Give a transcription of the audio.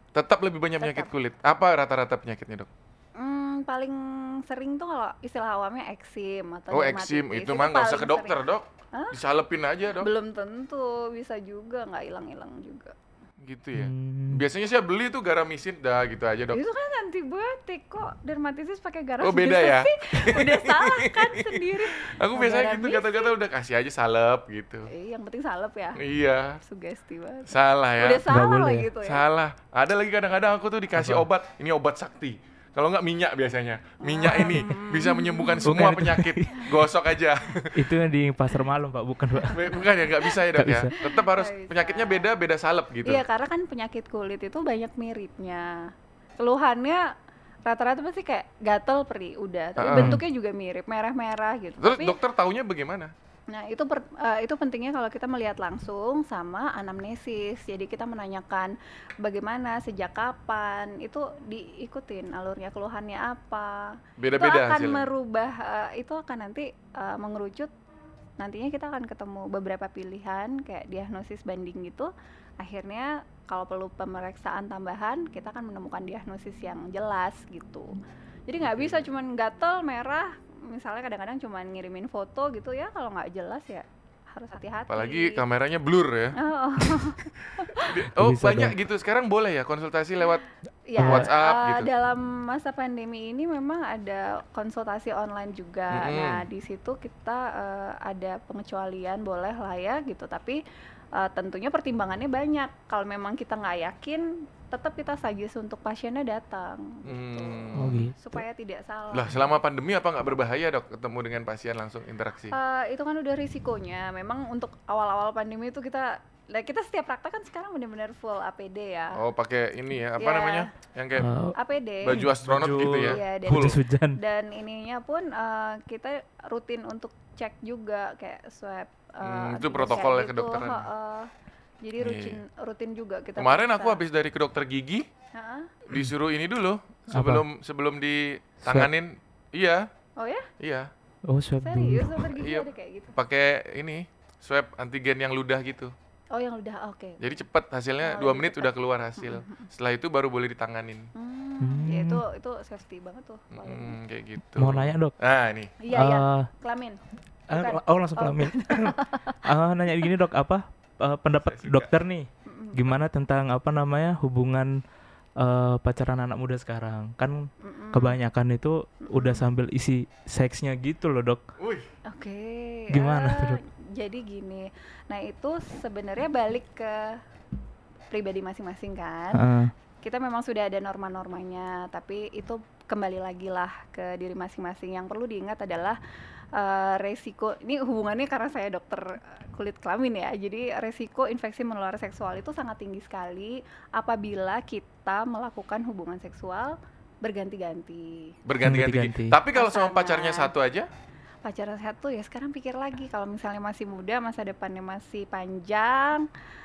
Tetap lebih banyak penyakit Tetap. kulit apa rata-rata penyakitnya dok Hmm, paling sering tuh kalau istilah awamnya eksim atau oh eksim itu mah nggak usah ke dokter sering. dok Hah? disalepin aja dok Belum tentu, bisa juga nggak hilang-hilang juga. Gitu ya Hmm. biasanya saya beli tuh garamisin dah gitu aja dok Itu kan antibiotik kok, dermatitis pakai garam. Oh, beda ya? Udah salah kan sendiri. aku biasanya gitu kata-kata udah kasih aja salep gitu Eh, yang penting salep ya. iya Sugesti banget. salah ya Udah salah gitu ya. Salah. Ada lagi kadang-kadang aku tuh dikasih Apa? obat. Ini obat sakti. Kalau nggak minyak biasanya. Minyak ini bisa menyembuhkan Bukan semua itu. penyakit. Gosok aja. Itu yang di pasar malam pak, bukan pak. Bukan ya nggak bisa ya dok ya. Tetap harus bisa. penyakitnya beda, beda salep gitu. Iya, karena kan penyakit kulit itu banyak miripnya. Keluhannya rata-rata pasti kayak gatel perih udah, tapi Ah. bentuknya juga mirip, merah-merah gitu. Terus tapi dokter taunya bagaimana? Nah, itu per- eh, itu pentingnya kalau kita melihat langsung sama anamnesis. Jadi kita menanyakan bagaimana, sejak kapan, itu diikutin alurnya keluhannya apa. itu Beda-beda akan hasilnya. merubah eh, itu akan nanti eh, mengerucut nantinya kita akan ketemu beberapa pilihan kayak diagnosis banding gitu. Akhirnya kalau perlu pemeriksaan tambahan, kita akan menemukan diagnosis yang jelas gitu. Jadi nggak bisa cuman gatel, merah, misalnya kadang-kadang cuman ngirimin foto gitu ya kalau nggak jelas ya harus hati-hati. Apalagi kameranya blur ya. Oh, Oh, Bisa banyak dong. gitu. Sekarang boleh ya konsultasi lewat ya, WhatsApp eh, gitu. dalam masa pandemi ini memang ada konsultasi online juga. Mm-mm. Nah, di situ kita eh, ada pengecualian boleh lah ya gitu. Tapi eh, tentunya pertimbangannya banyak. Kalau memang kita nggak yakin, tetap kita suggest untuk pasiennya datang. gitu. Hmm. Oh gitu. Supaya tidak salah. Lah selama pandemi apa nggak berbahaya dok ketemu dengan pasien langsung interaksi? Eh, itu kan udah risikonya. Memang untuk awal-awal pandemi itu kita, nah kita setiap praktek kan sekarang benar-benar full APD ya. Oh pakai ini ya apa Iya. namanya? Yang kayak Eh, APD. baju astronot Baju- gitu ya? Iya, dan- Full. hujan. Dan ininya pun eh, kita rutin untuk cek juga kayak swab. eh, Hmm, itu antigen protokol ya gitu, kedokteran. Jadi Iya. rutin rutin juga kita. Kemarin aku periksa. habis dari ke dokter gigi Heeh. disuruh ini dulu sebelum sebelum ditanganin. Iya, Oh ya? iya. Oh swab Serius dokter gigi Iya. ada kayak gitu? Pakai ini swab antigen yang ludah gitu. Oh yang udah oke. Jadi cepet hasilnya Oh, dua menit cepet. udah keluar hasil. Setelah itu baru boleh ditanganin. Hmm, ya itu itu safety banget tuh. Hmm, kayak gitu. Mau nanya dok. Nah ini. Iya iya. Eh, Kelamin. ah, Bukan. oh langsung Oh. kelamin. Ah, nanya gini dok apa eh, pendapat Saya suka. dokter nih Mm-mm. gimana tentang apa namanya hubungan eh, pacaran anak muda sekarang kan Mm-mm. kebanyakan itu udah sambil isi seksnya gitu loh dok. Oke. Gimana eh, tuh, Dok? Jadi gini. Nah, itu sebenarnya balik ke pribadi masing-masing kan. Heeh. Kita memang sudah ada norma-normanya, tapi itu kembali lagi lah ke diri masing-masing. Yang perlu diingat adalah eh, resiko ini hubungannya karena saya dokter kulit kelamin ya. Jadi resiko infeksi menular seksual itu sangat tinggi sekali apabila kita melakukan hubungan seksual berganti-ganti. Berganti-ganti. Tapi kalau sama pacarnya satu aja, pacaran satu ya sekarang pikir lagi kalau misalnya masih muda masa depannya masih panjang